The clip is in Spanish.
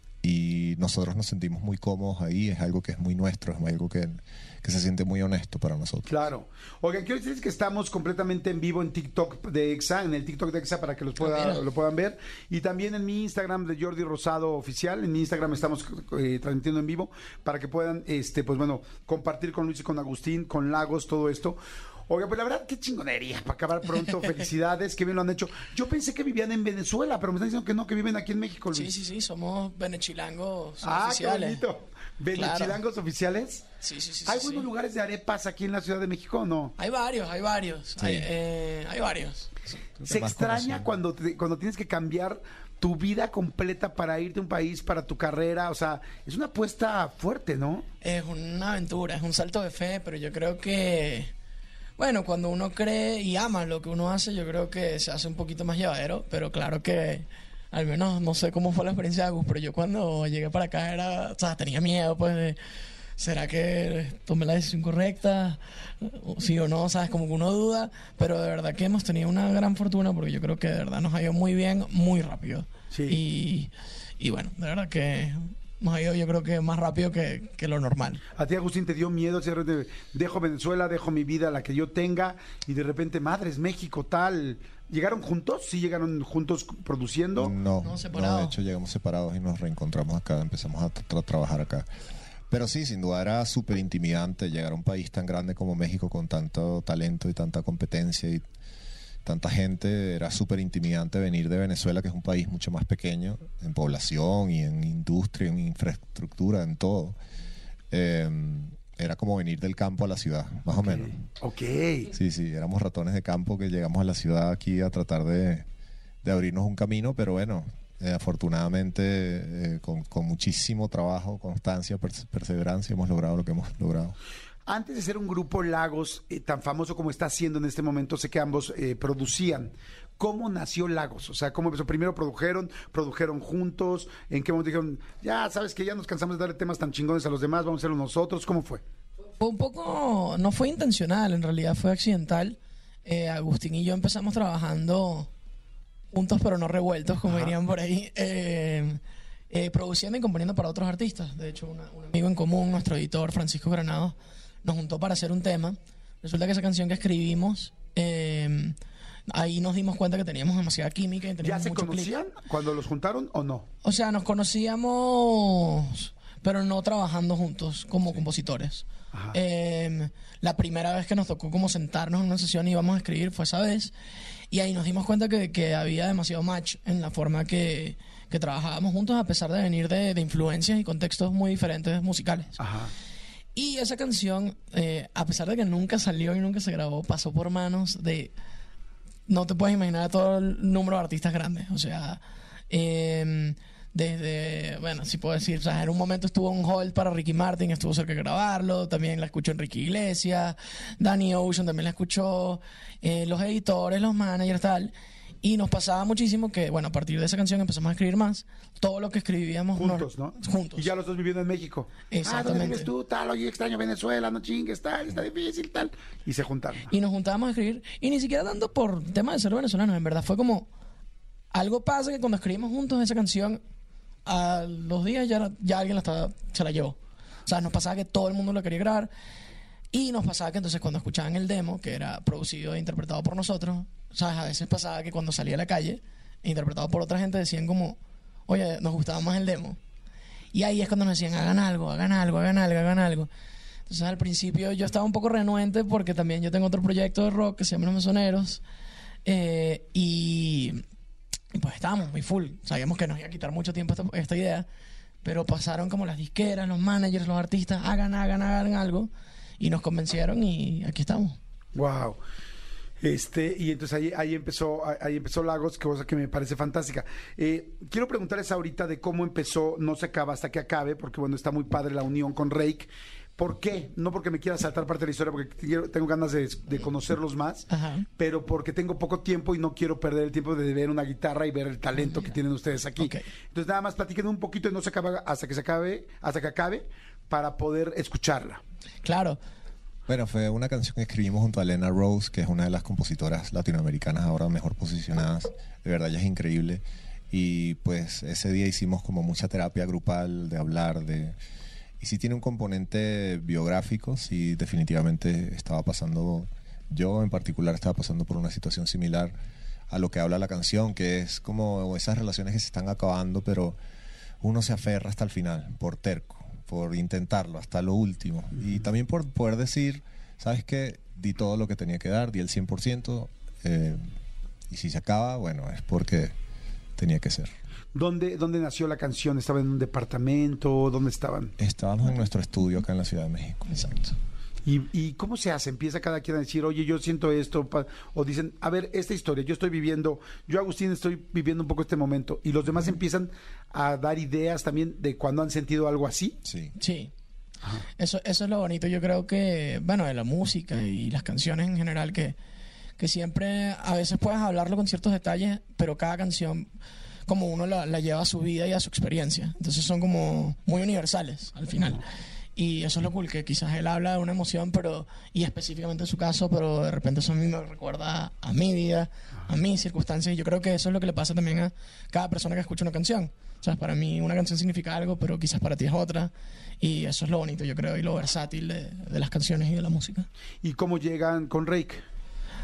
y nosotros nos sentimos muy cómodos ahí, es algo que es muy nuestro, es algo que, que se siente muy honesto para nosotros. Claro. Oigan, quiero decirles que estamos completamente en vivo en TikTok de EXA, en el TikTok de EXA para que los pueda, Ah, lo puedan ver. Y también en mi Instagram de Jordi Rosado Oficial. En mi Instagram estamos eh, transmitiendo en vivo para que puedan, este, pues bueno, compartir con Luis y con Agustín, con Lagos, todo esto. Oiga, pues la verdad, qué chingonería para acabar pronto. Felicidades, que bien lo han hecho. Yo pensé que vivían en Venezuela, pero me están diciendo que no, que viven aquí en México. Luis. Sí, sí, sí, somos venechilangos Ah, qué oficiales. bonito. ¿Venechilangos oficiales? Sí, sí, sí. ¿Hay sí, buenos sí. lugares de arepas aquí en la Ciudad de México o no? Hay varios, hay varios. Hay, eh, hay varios. ¿Se extraña cuando, te- cuando tienes que cambiar tu vida completa para irte a un país, para tu carrera? O sea, es una apuesta fuerte, ¿no? Es una aventura, es un salto de fe, pero yo creo que, bueno, cuando uno cree y ama lo que uno hace, yo creo que se hace un poquito más llevadero, pero claro que, al menos, no sé cómo fue la experiencia de Agus, pero yo cuando llegué para acá era, o sea, tenía miedo, pues, de, ¿será que tomé la decisión correcta? Sí o no, ¿sabes? Como que uno duda, pero de verdad que hemos tenido una gran fortuna porque yo creo que de verdad nos ha ido muy bien, muy rápido. Sí. Y, y bueno, de verdad que ido yo creo que más rápido que, que lo normal. A ti, Agustín, te dio miedo, de dejo Venezuela, dejo mi vida, la que yo tenga, y de repente, madres, México, tal. ¿Llegaron juntos? ¿Sí llegaron juntos produciendo? No, No, no, de hecho llegamos separados y nos reencontramos acá, empezamos a tra- trabajar acá. Pero sí, sin duda era súper intimidante llegar a un país tan grande como México con tanto talento y tanta competencia y tanta gente. Era súper intimidante venir de Venezuela, que es un país mucho más pequeño en población y en industria, en infraestructura, en todo. Eh, era como venir del campo a la ciudad, más o menos. Ok. Sí, sí, éramos ratones de campo que llegamos a la ciudad aquí a tratar de, de abrirnos un camino, pero bueno, eh, afortunadamente eh, con, con muchísimo trabajo, constancia, perse- perseverancia hemos logrado lo que hemos logrado. Antes de ser un grupo Lagos eh, tan famoso como está haciendo en este momento, sé que ambos eh, producían. ¿Cómo nació Lagos? O sea, ¿cómo empezó? Primero produjeron, produjeron juntos. ¿En qué momento dijeron, ya sabes que ya nos cansamos de darle temas tan chingones a los demás, vamos a hacerlo nosotros? ¿Cómo fue? Fue un poco, no fue intencional, en realidad fue accidental. Eh, Agustín y yo empezamos trabajando juntos pero no revueltos, como dirían por ahí, produciendo y componiendo para otros artistas. De hecho, una- un amigo en común, nuestro editor Francisco Granado, nos juntó para hacer un tema. Resulta que esa canción que escribimos, eh, ahí nos dimos cuenta que teníamos demasiada química y ¿Ya teníamos se mucho clic. conocían cuando los juntaron o no? O sea, nos conocíamos, pero no trabajando juntos como compositores. Eh, la primera vez que nos tocó como sentarnos en una sesión y íbamos a escribir fue esa vez. Y ahí nos dimos cuenta que, que había demasiado match en la forma que, que trabajábamos juntos, a pesar de venir de, de influencias y contextos muy diferentes musicales. Ajá. Y esa canción, eh, a pesar de que nunca salió y nunca se grabó, pasó por manos de. No te puedes imaginar todo el número de artistas grandes. O sea, eh, desde. Bueno, si puedo decir, o sea, en un momento estuvo un hold para Ricky Martin, estuvo cerca de grabarlo. También la escuchó Enrique Iglesias. Danny Ocean también la escuchó. eh, los editores, los managers, tal. Y nos pasaba muchísimo que, bueno, a partir de esa canción empezamos a escribir más. Todo lo que escribíamos. nos- Juntos, ¿no? Juntos. Y ya los dos viviendo en México. Ah, Exactamente. ¿dónde vives tú? Tal, oye, extraño Venezuela, no chingues, tal, está difícil, tal. Y se juntaron. Y nos juntábamos a escribir. Y ni siquiera tanto por tema de ser venezolanos. En verdad fue como. Algo pasa que cuando escribimos juntos esa canción, a los días ya, ya alguien la estaba, se la llevó. O sea, nos pasaba que todo el mundo la quería grabar. Y nos pasaba que entonces cuando escuchaban el demo, que era producido e interpretado por nosotros, ¿sabes? A veces pasaba que cuando salía a la calle, interpretado por otra gente, decían como, oye, nos gustaba más el demo. Y ahí es cuando nos decían, hagan algo, hagan algo, hagan algo, hagan algo. Entonces al principio yo estaba un poco renuente porque también yo tengo otro proyecto de rock que se llama Los Mesoneros. eh, y pues estábamos muy full. Sabíamos que nos iba a quitar mucho tiempo esta, esta idea. Pero pasaron como las disqueras, los managers, los artistas, hagan, hagan, hagan algo. Y nos convencieron y aquí estamos. Wow. Este, y entonces ahí, ahí empezó, ahí- empezó Lagos, cosa que me parece fantástica. Eh, quiero preguntarles ahorita de cómo empezó, no se acaba hasta que acabe, porque bueno, está muy padre la unión con Rake. ¿Por qué? No porque me quiera saltar parte de la historia, porque quiero- tengo ganas de, de conocerlos más, Ajá. pero porque tengo poco tiempo y no quiero perder el tiempo de ver una guitarra y ver el talento que tienen ustedes aquí. Entonces nada más platiquen un poquito y no se acaba hasta que se acabe, hasta que acabe, para poder escucharla. Claro. Bueno, fue una canción que escribimos junto a Elena Rose, que es una de las compositoras latinoamericanas ahora mejor posicionadas. De verdad, ella es increíble. Y pues ese día hicimos como mucha terapia grupal de hablar de... Y sí tiene un componente biográfico, sí definitivamente estaba pasando, yo en particular estaba pasando por una situación similar a lo que habla la canción, que es como esas relaciones que se están acabando, pero uno se aferra hasta el final, por terco, por intentarlo hasta lo último. Y también por poder decir, ¿sabes qué? di todo lo que tenía que dar, di el 100%, eh, y si se acaba, bueno, es porque tenía que ser. ¿Dónde, ¿Dónde nació la canción? ¿Estaba en un departamento? ¿Dónde estaban? Estábamos en nuestro estudio acá en la Ciudad de México. Exacto. ¿Y, y cómo se hace? ¿Empieza cada quien a decir, oye, yo siento esto? pa- O dicen, a ver, esta historia, yo estoy viviendo, yo Agustín estoy viviendo un poco este momento. Y los demás empiezan a dar ideas también de cuando han sentido algo así. Sí. Sí. Eso, eso es lo bonito, yo creo que, bueno, de la música y las canciones en general, que, que siempre a veces puedes hablarlo con ciertos detalles, pero cada canción, como uno la, la lleva a su vida y a su experiencia. Entonces son como muy universales al final. Y eso es lo cool, que quizás él habla de una emoción, pero y específicamente en su caso, pero de repente eso a mí me recuerda a mi vida, a mis circunstancias. Y yo creo que eso es lo que le pasa también a cada persona que escucha una canción. O sea, para mí una canción significa algo, pero quizás para ti es otra. Y eso es lo bonito, yo creo, y lo versátil de, de las canciones y de la música. ¿Y cómo llegan con Rake?